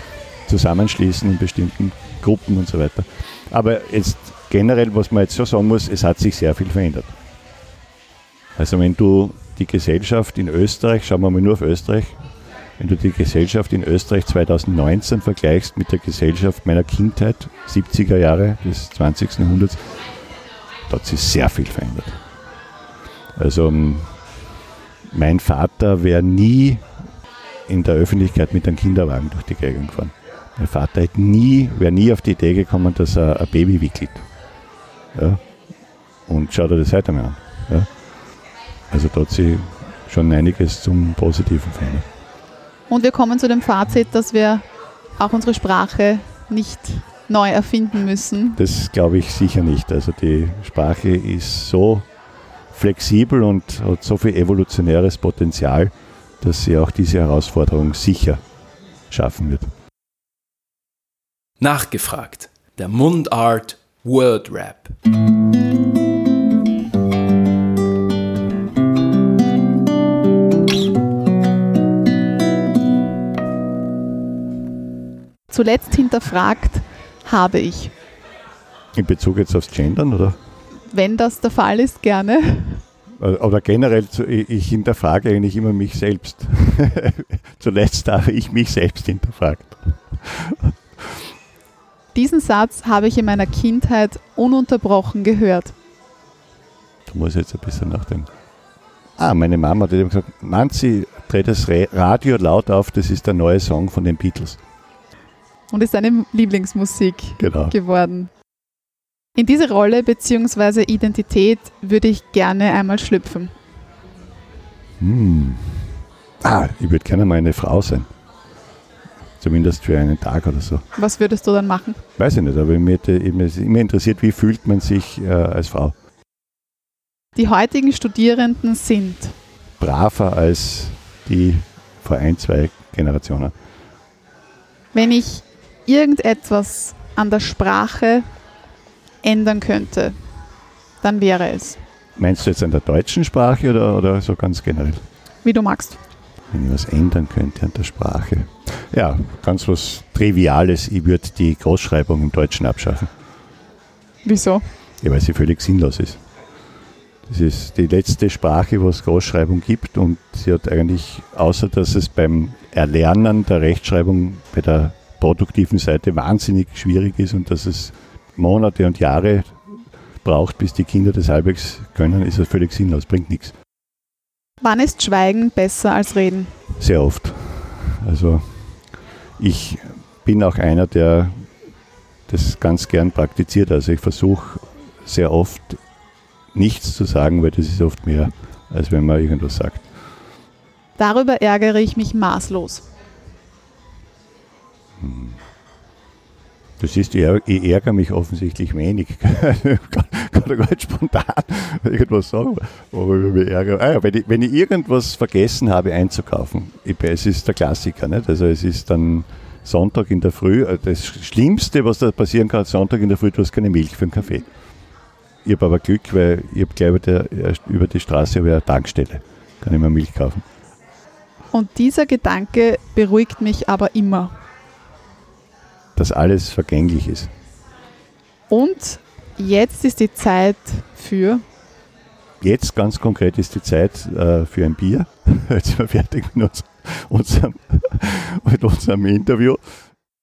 zusammenschließen in bestimmten Gruppen und so weiter. Aber jetzt generell, was man jetzt schon sagen muss, es hat sich sehr viel verändert. Also wenn du die Gesellschaft in Österreich, schauen wir mal nur auf Österreich, wenn du die Gesellschaft in Österreich 2019 vergleichst mit der Gesellschaft meiner Kindheit, 70er Jahre des 20. Jahrhunderts, da hat sich sehr viel verändert. Also ähm, mein Vater wäre nie in der Öffentlichkeit mit einem Kinderwagen durch die Gegend gefahren. Mein Vater nie, wäre nie auf die Idee gekommen, dass er ein Baby wickelt. Ja? Und schaut er das heute mal an. Ja? Also da hat sich schon einiges zum Positiven verändert. Und wir kommen zu dem Fazit, dass wir auch unsere Sprache nicht neu erfinden müssen. Das glaube ich sicher nicht. Also die Sprache ist so flexibel und hat so viel evolutionäres Potenzial, dass sie auch diese Herausforderung sicher schaffen wird. Nachgefragt. Der Mundart Word Rap. Zuletzt hinterfragt habe ich. In Bezug jetzt aufs Gendern, oder? Wenn das der Fall ist, gerne. Oder generell, ich hinterfrage eigentlich immer mich selbst. Zuletzt habe ich mich selbst hinterfragt. Diesen Satz habe ich in meiner Kindheit ununterbrochen gehört. Da muss ich jetzt ein bisschen nachdenken. Ah, meine Mama hat immer gesagt, Nancy, dreh das Radio laut auf, das ist der neue Song von den Beatles. Und ist deine Lieblingsmusik genau. geworden. In diese Rolle bzw. Identität würde ich gerne einmal schlüpfen. Hm. Ah, ich würde gerne mal eine Frau sein. Zumindest für einen Tag oder so. Was würdest du dann machen? Weiß ich nicht, aber mir ist immer interessiert, wie fühlt man sich äh, als Frau. Die heutigen Studierenden sind braver als die vor ein, zwei Generationen. Wenn ich irgendetwas an der Sprache ändern könnte, dann wäre es. Meinst du jetzt an der deutschen Sprache oder, oder so ganz generell? Wie du magst. Wenn ich was ändern könnte an der Sprache. Ja, ganz was Triviales. Ich würde die Großschreibung im Deutschen abschaffen. Wieso? Ja, weil sie völlig sinnlos ist. Das ist die letzte Sprache, wo es Großschreibung gibt und sie hat eigentlich, außer dass es beim Erlernen der Rechtschreibung bei der produktiven Seite wahnsinnig schwierig ist und dass es Monate und Jahre braucht, bis die Kinder das halbwegs können, ist das völlig sinnlos, bringt nichts. Wann ist Schweigen besser als Reden? Sehr oft. Also ich bin auch einer, der das ganz gern praktiziert. Also ich versuche sehr oft nichts zu sagen, weil das ist oft mehr, als wenn man irgendwas sagt. Darüber ärgere ich mich maßlos. Du siehst, ich ärgere mich offensichtlich wenig. kann, kann gar nicht spontan irgendwas sagen, worüber ich mich ärgere. Ah ja, wenn, ich, wenn ich irgendwas vergessen habe einzukaufen, ich, es ist der Klassiker, nicht? also es ist dann Sonntag in der Früh, äh, das Schlimmste, was da passieren kann, Sonntag in der Früh, du hast keine Milch für einen Kaffee. Ich habe aber Glück, weil ich habe gleich über, der, über die Straße eine Tankstelle, kann ich mir Milch kaufen. Und dieser Gedanke beruhigt mich aber immer dass alles vergänglich ist. Und jetzt ist die Zeit für? Jetzt ganz konkret ist die Zeit äh, für ein Bier. Jetzt sind wir fertig mit, uns, unserem, mit unserem Interview.